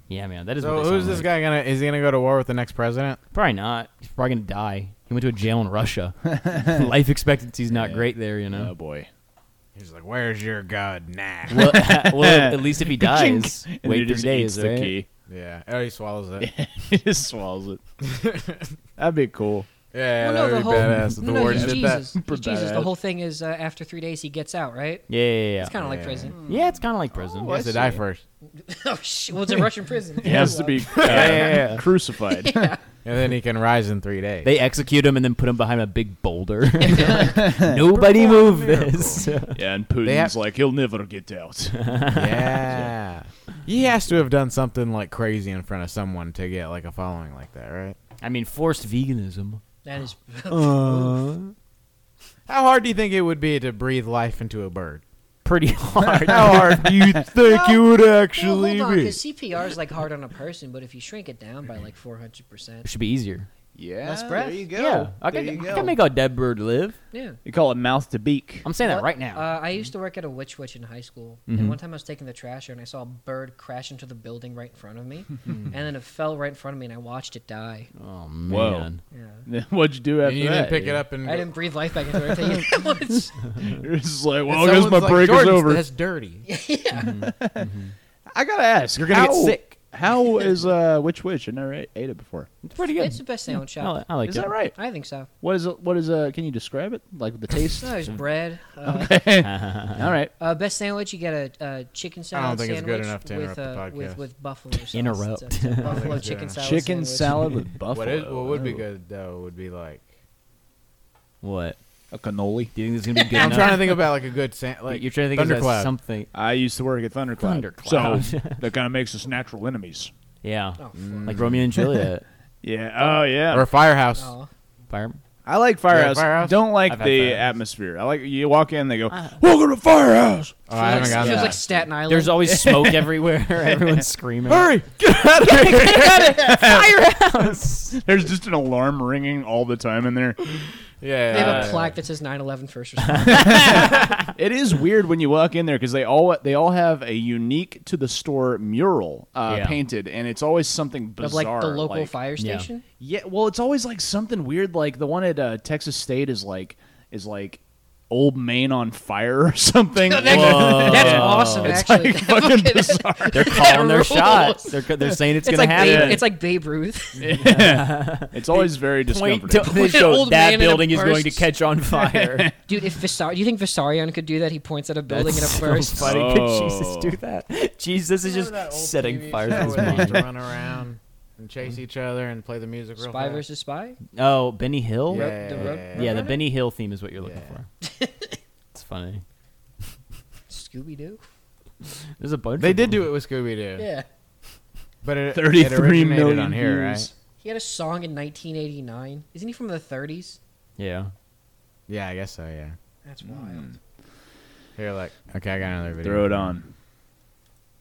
Yeah, man, that is. so what they who's sound this like. guy gonna? Is he gonna go to war with the next president? Probably not. He's probably gonna die. He went to a jail in Russia. Life expectancy's not great there, you Oh know. boy. He's like, "Where's your god now?" well, well, at least if he dies, And then he wait three just eats days. the right? key. yeah. Oh, he swallows it. yeah, he just swallows it. That'd be cool. yeah Well, Oh, no, that the would be whole badass. if no, the no, war he's did Jesus. that. He's Jesus. The badass. whole thing is uh, after three days he gets out, right? Yeah, yeah, yeah. It's kind of like Yeah. prison. yeah, it's kind of like prison. He has to die first, oh shit! Well, it's a Russian prison. He has to be uh, crucified. and then he can rise in three days. They execute him and then put him behind a big boulder. Nobody move this. Yeah, and Putin's have- like, he'll never get out. yeah. He has to have done something like crazy in front of someone to get like a following like that, right? I mean, forced veganism. That is. How hard hard do you think it would be to breathe life into a bird? Pretty hard. How hard do you think it would actually well, hold on, be? because CPR is like hard on a person, but if you shrink it down by like 400 It percent, should be easier. Yeah, Less breath. There you go. Yeah, I There can, you I go. can make a dead bird live. yeah. You call it mouth to beak. I'm saying that What- right now. Mm-hmm. Uh, I used to work at a witch witch in high school, and one time I was taking the trash out and I saw a bird crash into the building right in front of me, and then it fell right in front of me and I watched it die. Hmm. oh Whoa. man. Yeah. What'd you do after And you that? didn't pick it up and I didn't breathe life back into it. I tell you, it was- You're just like, And well, I guess someone's my like, break is "Jordan's- over. That's dirty. I gotta ask. You're gonna get how, sick. How is uh, which witch? I never ate, ate it before. It's pretty good. uh, it's the best sandwich I, li- shop. I like is it. that right? I think so. What is it? What is uh? Can you describe it? Like the taste? No, there's bread. Uh, All right. uh, best sandwich, you get a, uh chicken salad I don't think it's sandwich good enough to with, uh, interrupt the podcast. with with buffalo sauce. It's a- Interrupt. it's a buffalo chicken enough. salad. Chicken sandwich. salad with buffalo. What, is, what would be good though would be like What? A cannoli. Do you think it's gonna be good? I'm enough? trying to think about like a good sa- like You're trying to think thundercloud. of something. I used to work at Thundercloud. Thundercloud. So that kind of makes us natural enemies. Yeah. Oh, fuck. Like Romeo and Juliet. Yeah. Oh yeah. or a firehouse. Oh. Fire. I like Firehouse. Firehouse? Don't like I've had the Firehouse. atmosphere. I like you walk in, they go, Uh. "Welcome to Firehouse." Oh, I haven't gotten Feels that. like Staten Island. There's always smoke everywhere. Everyone's screaming. Hurry, get out of here! Firehouse. There's just an alarm ringing all the time in there. yeah, they have yeah. a plaque that says 9/11 first responder. It is weird when you walk in there because they all they all have a unique to the store mural uh, Yeah. painted, and it's always something of bizarre. like the local like- fire Yeah. station. Yeah, well, it's always like something weird. Like the one at uh, Texas State is like is like old Maine on fire or something. No, that's, that's awesome. actually, like fucking bizarre. They're calling their rules. shots. They're, co- they're saying it's, it's gonna like happen. Babe, it's like Babe Ruth. It's always very Point discomforting. to, they With an show old man that in a building is going to burst. catch on fire. Dude, if Visar- you think Visarion could do that, he points at a building in a so burst. funny. Could Jesus Oh. do that? Jesus is Remember that just old setting TV fire show to his where they used mind. run around and chase each other and play the music real Spy fast? versus spy. Oh, Benny Hill. Yeah, Road- the road- yeah, Yeah, the Benny Hill theme is what you're looking for. it's funny. Scooby Doo. There's a bunch. They of did them. do it with Scooby Doo. Yeah, But it, it 33 originated million on here, views. right? he had a song in 1989. Isn't he from the 30s? Yeah. Yeah, I guess so, yeah. That's Hmm. wild. Here, like, okay, I got another video. Throw it on.